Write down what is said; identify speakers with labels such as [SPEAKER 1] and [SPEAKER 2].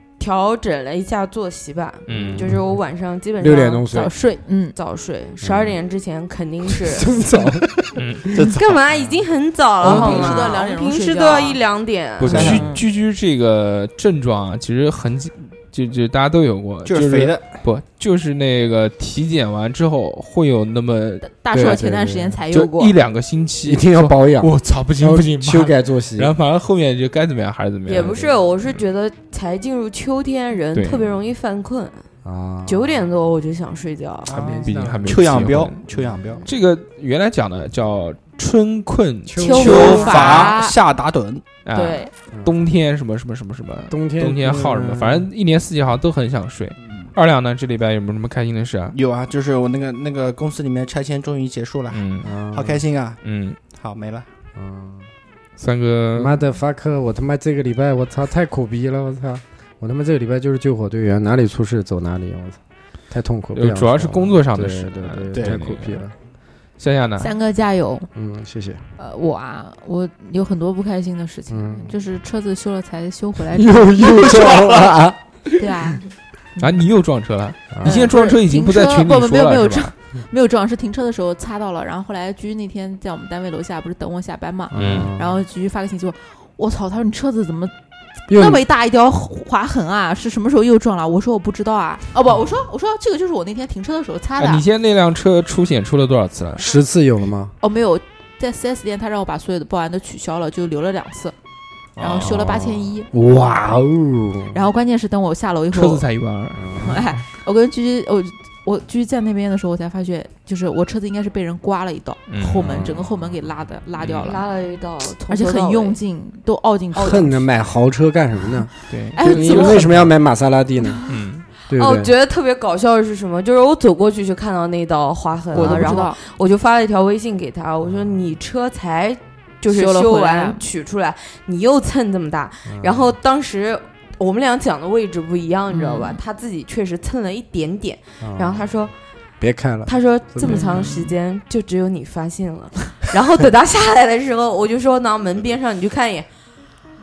[SPEAKER 1] 调整了一下作息吧，
[SPEAKER 2] 嗯
[SPEAKER 1] 就是我晚上基本上
[SPEAKER 3] 六点钟睡
[SPEAKER 4] 早，睡，嗯，嗯
[SPEAKER 1] 早睡，十二点之前肯定是
[SPEAKER 3] 这么早，
[SPEAKER 1] 干嘛？已经很早
[SPEAKER 4] 我
[SPEAKER 1] 了，
[SPEAKER 4] 们
[SPEAKER 1] 好
[SPEAKER 4] 平时都
[SPEAKER 1] 吗？
[SPEAKER 4] 两点钟
[SPEAKER 1] 平时
[SPEAKER 4] 睡
[SPEAKER 1] 都
[SPEAKER 4] 觉啊
[SPEAKER 1] 要一两点。
[SPEAKER 2] 不是
[SPEAKER 5] 想
[SPEAKER 2] 居
[SPEAKER 5] 想
[SPEAKER 2] 居居这个症状啊，其实很就就大家都有过，
[SPEAKER 5] 就
[SPEAKER 2] 就是
[SPEAKER 5] 肥的，
[SPEAKER 2] 不就是那个体检完之后会有那么
[SPEAKER 4] 大
[SPEAKER 3] 对啊
[SPEAKER 4] 硕
[SPEAKER 3] 对
[SPEAKER 4] 前段
[SPEAKER 3] 对
[SPEAKER 4] 时间才有
[SPEAKER 2] 就
[SPEAKER 4] 过
[SPEAKER 2] 一，两个星期，
[SPEAKER 3] 一定要
[SPEAKER 2] 说
[SPEAKER 3] 保养，
[SPEAKER 2] 我操，不行
[SPEAKER 3] 然后
[SPEAKER 2] 不行，
[SPEAKER 3] 修
[SPEAKER 2] 妈的。
[SPEAKER 3] 改作 息
[SPEAKER 2] 然，后反正后面就该怎么样还是怎么样。
[SPEAKER 1] 也不是，我是觉得才进入秋天，人
[SPEAKER 2] 对
[SPEAKER 1] 特别容易犯困。
[SPEAKER 3] 啊，
[SPEAKER 1] 九点多我就想睡觉，
[SPEAKER 3] 还没
[SPEAKER 2] 嗯毕竟还没
[SPEAKER 5] 臭氧标
[SPEAKER 2] 结婚，
[SPEAKER 5] 臭氧标，
[SPEAKER 2] 这个原来讲的叫春困
[SPEAKER 3] 秋
[SPEAKER 5] 秋乏
[SPEAKER 1] 乏
[SPEAKER 5] 夏打盹，
[SPEAKER 2] 啊，
[SPEAKER 4] 对，
[SPEAKER 2] 冬天什么什么什么什么，
[SPEAKER 3] 冬天
[SPEAKER 2] 冬天耗什么，反
[SPEAKER 6] 嗯
[SPEAKER 2] 正一年四季好像都很想睡。二两呢，这礼拜有没有什么开心的事啊？
[SPEAKER 5] 有啊，就是我那个那个公司里面拆迁终于结束了，
[SPEAKER 2] 嗯
[SPEAKER 3] 正
[SPEAKER 5] 好开心啊！
[SPEAKER 2] 嗯，
[SPEAKER 5] 好没了，
[SPEAKER 3] 嗯，
[SPEAKER 2] 三哥，
[SPEAKER 3] 妈的 fuck，我他妈这个礼拜我操太苦逼了，我操，我他妈这个礼拜就是救火队员，哪里出事走哪里，我操，太痛苦，
[SPEAKER 2] 呃
[SPEAKER 3] 不想
[SPEAKER 2] 主要是
[SPEAKER 3] 说了
[SPEAKER 2] 工作上的事
[SPEAKER 3] 对对
[SPEAKER 5] 对
[SPEAKER 3] 太
[SPEAKER 2] 那
[SPEAKER 3] 苦
[SPEAKER 2] 个
[SPEAKER 3] 逼了，
[SPEAKER 2] 夏夏
[SPEAKER 3] 啊
[SPEAKER 2] 呢？
[SPEAKER 4] 三哥加油。
[SPEAKER 3] 嗯，谢谢，
[SPEAKER 4] 呃，我啊，我有很多不开心的事情，
[SPEAKER 3] 嗯，
[SPEAKER 4] 就是车子修了才修回来
[SPEAKER 3] 嗯 又又撞了啊，
[SPEAKER 4] 对吧？
[SPEAKER 2] 啊，你又撞车了？
[SPEAKER 3] 啊
[SPEAKER 2] 你现在撞车已经不在群里
[SPEAKER 4] 不是停
[SPEAKER 2] 说
[SPEAKER 4] 车不没有没有
[SPEAKER 2] 了是吧？
[SPEAKER 4] 没有撞，是停车的时候擦到了。然后后来居那天在我们单位楼下不是等我下班嘛，
[SPEAKER 2] 嗯
[SPEAKER 4] 然后居发个信息我，我操，他说你车子怎么
[SPEAKER 3] 又
[SPEAKER 4] 那么一大一条划痕啊？是什么时候又撞了？我说我不知道啊。哦不，我说我说这个就是我那天停车的时候擦
[SPEAKER 2] 嗯
[SPEAKER 4] 的
[SPEAKER 2] 啊，
[SPEAKER 4] 啊。
[SPEAKER 2] 你现在那辆车出险出了多少次了？
[SPEAKER 3] 十次有了吗？
[SPEAKER 4] 哦没有，在 4S 店他让我把所有的报案都取消了，就留了两次，然后修了八千一。
[SPEAKER 3] 哇哦，
[SPEAKER 4] 然后关键是等我下楼以后，
[SPEAKER 2] 车子才一啊万二。
[SPEAKER 4] 哎，我跟居居，我我居居在那边的时候，我才发觉，就是我车子应该是被人刮了一道，
[SPEAKER 2] 嗯
[SPEAKER 4] 后门整个后门给拉的拉掉了，
[SPEAKER 1] 拉了一道，从
[SPEAKER 4] 而且
[SPEAKER 1] 头到
[SPEAKER 4] 很
[SPEAKER 1] 尾
[SPEAKER 4] 用。劲，都凹进去了。
[SPEAKER 3] 恨呢，买豪车干什么呢？
[SPEAKER 2] 对，
[SPEAKER 4] 哦哎，
[SPEAKER 3] 你
[SPEAKER 4] 怎么
[SPEAKER 3] 为什么要买玛莎拉蒂呢？
[SPEAKER 2] 嗯，
[SPEAKER 3] 对
[SPEAKER 1] 哦，
[SPEAKER 3] 不
[SPEAKER 1] 我
[SPEAKER 3] 对？
[SPEAKER 1] 觉得特别搞笑的是什么？就是我走过去就看到那道划痕
[SPEAKER 4] 我都
[SPEAKER 1] 了，
[SPEAKER 4] 不
[SPEAKER 1] 然
[SPEAKER 4] 知
[SPEAKER 1] 后
[SPEAKER 4] 道？
[SPEAKER 1] 我就发了一条微信给他，我说你车才就是
[SPEAKER 4] 修了
[SPEAKER 1] 嗯修
[SPEAKER 4] 回来
[SPEAKER 1] 完取出来，嗯你又蹭这么大。
[SPEAKER 3] 嗯
[SPEAKER 1] 然后当时我们俩讲的位置不一样，你知道吧
[SPEAKER 4] 嗯？
[SPEAKER 1] 他自己确实蹭了一点点，
[SPEAKER 3] 啊
[SPEAKER 1] 然后他说
[SPEAKER 3] 别看了，
[SPEAKER 1] 他说
[SPEAKER 3] 么
[SPEAKER 1] 这么长时间就只有你发现 了。然后等他下来的时候，我就说呢门边上你去看一眼，